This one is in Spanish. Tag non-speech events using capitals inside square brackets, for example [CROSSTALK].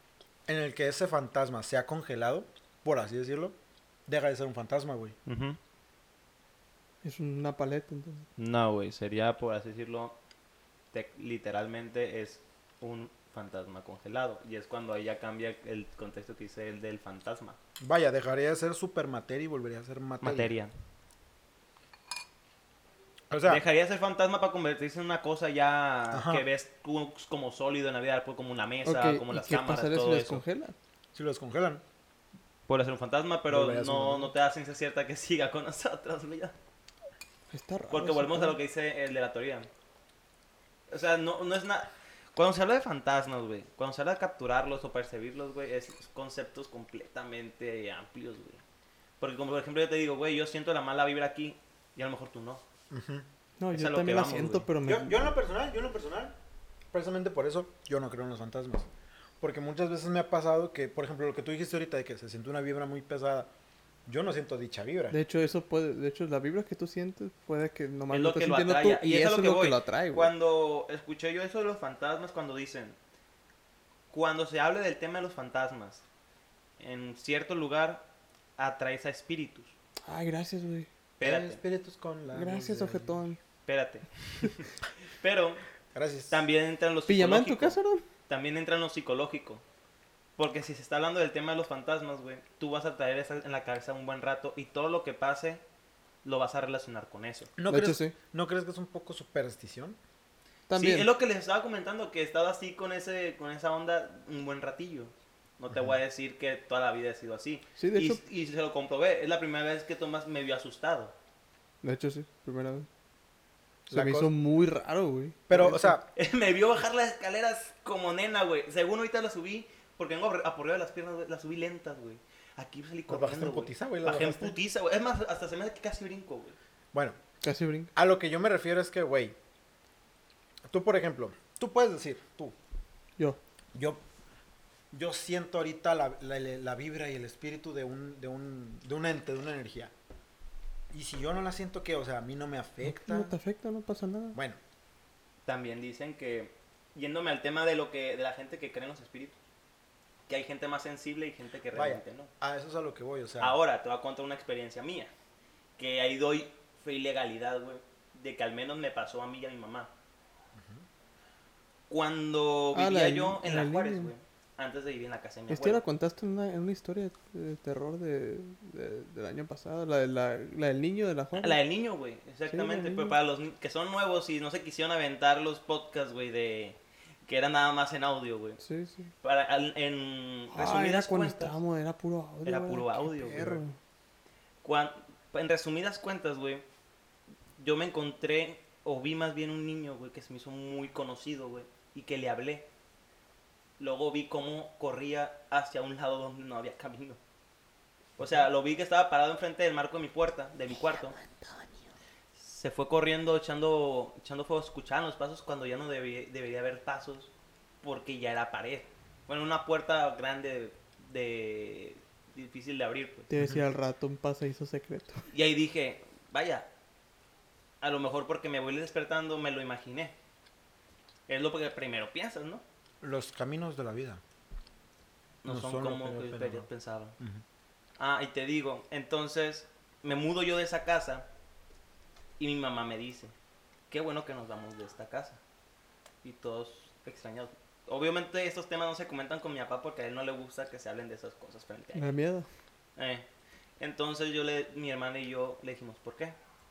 en el que ese fantasma se ha congelado, por así decirlo, deja de ser un fantasma, güey. Ujú. Es una paleta, entonces. No, güey, sería, por así decirlo, te- literalmente es un fantasma congelado. Y es cuando ahí ya cambia el contexto que dice el del fantasma. Vaya, dejaría de ser supermateria y volvería a ser materia. Materia. O sea, Dejaría de ser fantasma para convertirse en una cosa ya Ajá. que ves tú como sólido en la vida, pues, como una mesa, Ok, como ¿y las qué cámaras, pasaría si todo los eso. congela? si los congelan. Podría ser un fantasma, pero Volvería a su no, mundo. no te da ciencia cierta que siga con [LAUGHS] nosotros, mira. Está raro. Porque ese volvemos a pedo. lo que dice el de la teoría. O sea, no, no es nada. Cuando se habla de fantasmas, güey, cuando se habla de capturarlos o percibirlos, güey, es conceptos completamente amplios, güey. Porque, como por ejemplo, yo te digo, güey, yo siento la mala vibra aquí y a lo mejor tú no. No, es yo a lo que también la vamos, siento, güey. pero me. Yo, yo en lo personal, yo en lo personal, precisamente por eso, yo no creo en los fantasmas. Porque muchas veces me ha pasado que, por ejemplo, lo que tú dijiste ahorita de que se siente una vibra muy pesada, yo no siento dicha vibra. De hecho, eso puede. De hecho, la vibra que tú sientes puede que nomás es lo no estés que lo sintiendo atrae. tú. Y, es a lo que, es lo voy. que lo atrae, güey. Cuando escuché yo eso de los fantasmas, cuando dicen, cuando se habla del tema de los fantasmas, en cierto lugar atraes a espíritus. Ay, gracias, güey. Espérate, Espíritus con la luz Gracias, del- ojetón. espérate. [LAUGHS] Pero Gracias. también entran los ¿Pijama en tu casa, no? también entra en lo psicológico. Porque si se está hablando del tema de los fantasmas, güey, tú vas a traer esa en la cabeza un buen rato y todo lo que pase lo vas a relacionar con eso. ¿No, De crees, hecho, sí. ¿No crees que es un poco superstición? También. Sí, es lo que les estaba comentando, que he estado así con, ese, con esa onda un buen ratillo. No te voy a decir que toda la vida he sido así. Sí, de y, hecho- y se lo comprobé. Es la primera vez que Tomás me vio asustado. De hecho, sí. Primera vez. Se La me cosa- hizo muy raro, güey. Pero, Por o eso. sea, [LAUGHS] me vio bajar las escaleras como nena, güey. Según ahorita la subí, porque vengo apor- aporreado de las piernas, güey. Las subí lentas, güey. Aquí salí Pues corriendo, bajaste en güey. putiza, güey, la Bajé en bajaste. putiza, güey. Es más, hasta se me hace que casi brinco, güey. bueno, Casi brinca. a lo que yo me refiero es que, güey, tú, por ejemplo, tú puedes decir, tú, Yo. yo, yo siento ahorita la, la- la vibra y el espíritu de un, de, un, de un ente, de una energía. Y si yo no la siento, que, O sea, a mí no me afecta. No te afecta, no pasa nada. Bueno, También dicen que, yéndome al tema de lo que de la gente que cree en los espíritus, que hay gente más sensible y gente que Vaya. realmente no. a eso es a lo que voy, o sea. Ahora te voy a contar una experiencia mía, que ahí doy fe y legalidad, güey, de que al menos me pasó a mí y a mi mamá. Cuando Ah, vivía la yo li- en la la Juárez, línea. güey, antes de vivir en la casa de mi Esto Este, ya abuela. la contaste en una, en una historia de terror de, de- del año pasado, la, de la, la del niño de la Juana. Ah, La del niño, güey, exactamente. del pero niño. para los ni- que son nuevos y no se quisieron aventar los podcasts, güey, de que era nada más en audio, güey. Sí, sí. Para al- en Ah, era resumidas cuando cuentas, estábamos, era puro audio. Era güey, puro qué audio, güey. perro. cuan- en resumidas cuentas, güey, yo me encontré o vi más bien un niño, güey, que se me hizo muy conocido, güey, y que le hablé. Luego vi cómo corría hacia un lado donde no había camino. O sea, lo vi que estaba parado enfrente del marco de mi puerta, de mi cuarto. Se fue corriendo, echando, echando fuego, escuchaban los pasos cuando ya no debí- debería haber pasos, porque ya era pared. Bueno, una puerta grande de, difícil de abrir. Pues. Te decía al rato un pasadizo secreto. Y ahí dije, vaya, a lo mejor porque me voy despertando me lo imaginé. Es lo que primero piensas, ¿no? Los caminos de la vida. No, No son, son lo como que yo yo pensaba. pensaba. Ah, y te digo, entonces me mudo yo de esa casa y mi mamá me dice, qué bueno que nos vamos de esta casa. Y todos extrañados. Obviamente estos temas no se comentan con mi papá porque a él no le gusta que se hablen de esas cosas frente a él. Me da miedo. Eh, entonces yo le, mi hermana y yo le dijimos, ¿por qué?